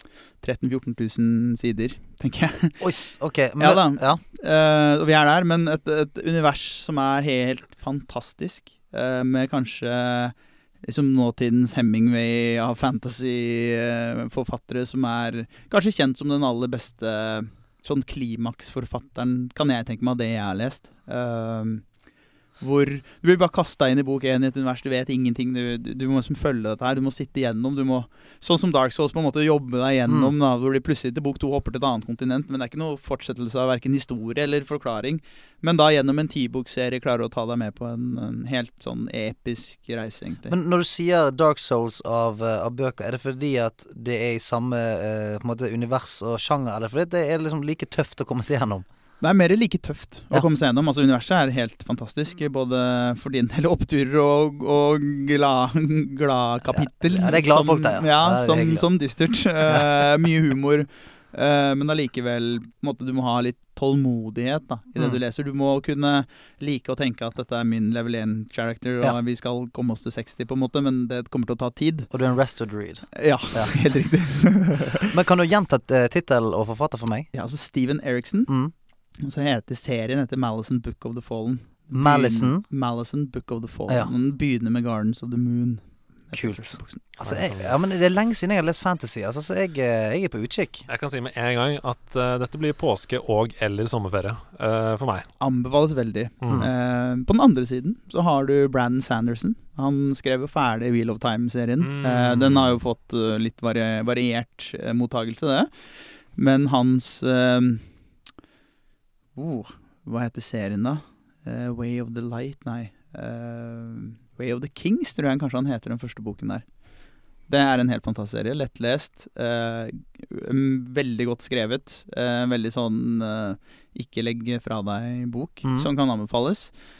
13 000-14 000 sider, tenker jeg. Oi, s- ok. Men, Ja da. Ja. Eh, og vi er der, men et, et univers som er helt fantastisk, eh, med kanskje liksom nåtidens Hemingway av fantasy-forfattere, som er kanskje kjent som den aller beste sånn klimaksforfatteren, kan jeg tenke meg, av det jeg har lest. Eh, hvor du blir bare kasta inn i bok én i et univers, du vet ingenting. Du, du, du må liksom følge dette her, du må sitte igjennom. Du må, sånn som Dark Souls, på en måte jobbe deg igjennom, da, hvor de plutselig til bok to hopper til et annet kontinent. Men det er ikke noe fortsettelse av verken historie eller forklaring. Men da gjennom en tibokserie klarer du å ta deg med på en, en helt sånn episk reise, egentlig. men når du sier Dark Souls av, eh, av bøker, er det fordi at det er i samme eh, på en måte univers og sjanger, eller fordi det er liksom like tøft å komme seg gjennom? Det er mer like tøft å Ja. Mm. komme seg gjennom. Altså Universet er helt fantastisk, både for din del oppturer og, og glad glad kapittel. Ja, det er glade som- folk der, ja. ja. Det er som, hyggelig. som dystert. Eh, mye humor. Eh, men allikevel på en måte, du må ha litt tålmodighet da, i det Mm. du leser. Du må kunne like å tenke at dette er min level 1-character, og Ja. vi skal komme oss til 60, på en måte, men det kommer til å ta tid. Og du er en rested read. Ja, Ja. helt riktig. Men kan du gjenta eh, tittel og forfatter for meg? ja, altså Steven Eriksen. Mm. Og så heter serien heter Malison Book of the Fallen. Begyn- Malison? Malison Book of the Fallen. Ja. Den begynner med Gardens of the Moon. Kult. Altså, jeg, ja, men det er lenge siden jeg har lest fantasy, altså, så jeg, eh, jeg er på utkikk. Jeg kan si med en gang at eh, dette blir påske og- eller sommerferie eh, for meg. Anbefales veldig. Mm. Eh, på den andre siden så har du Brandon Sanderson. Han skrev jo ferdig Wheel of Time-serien. Mm. Eh, den har jo fått eh, litt varie variert eh, mottagelse, det. Men hans eh, oh, Hva heter serien, da? Eh, Way of the Light? Nei. eh, Way of the Kings, tror jeg kanskje han heter den første boken der. Det er en helt fantastisk serie. Lettlest. eh, m- veldig godt skrevet. eh, veldig sånn eh, ikke legg fra deg-bok, Mm. som kan anbefales.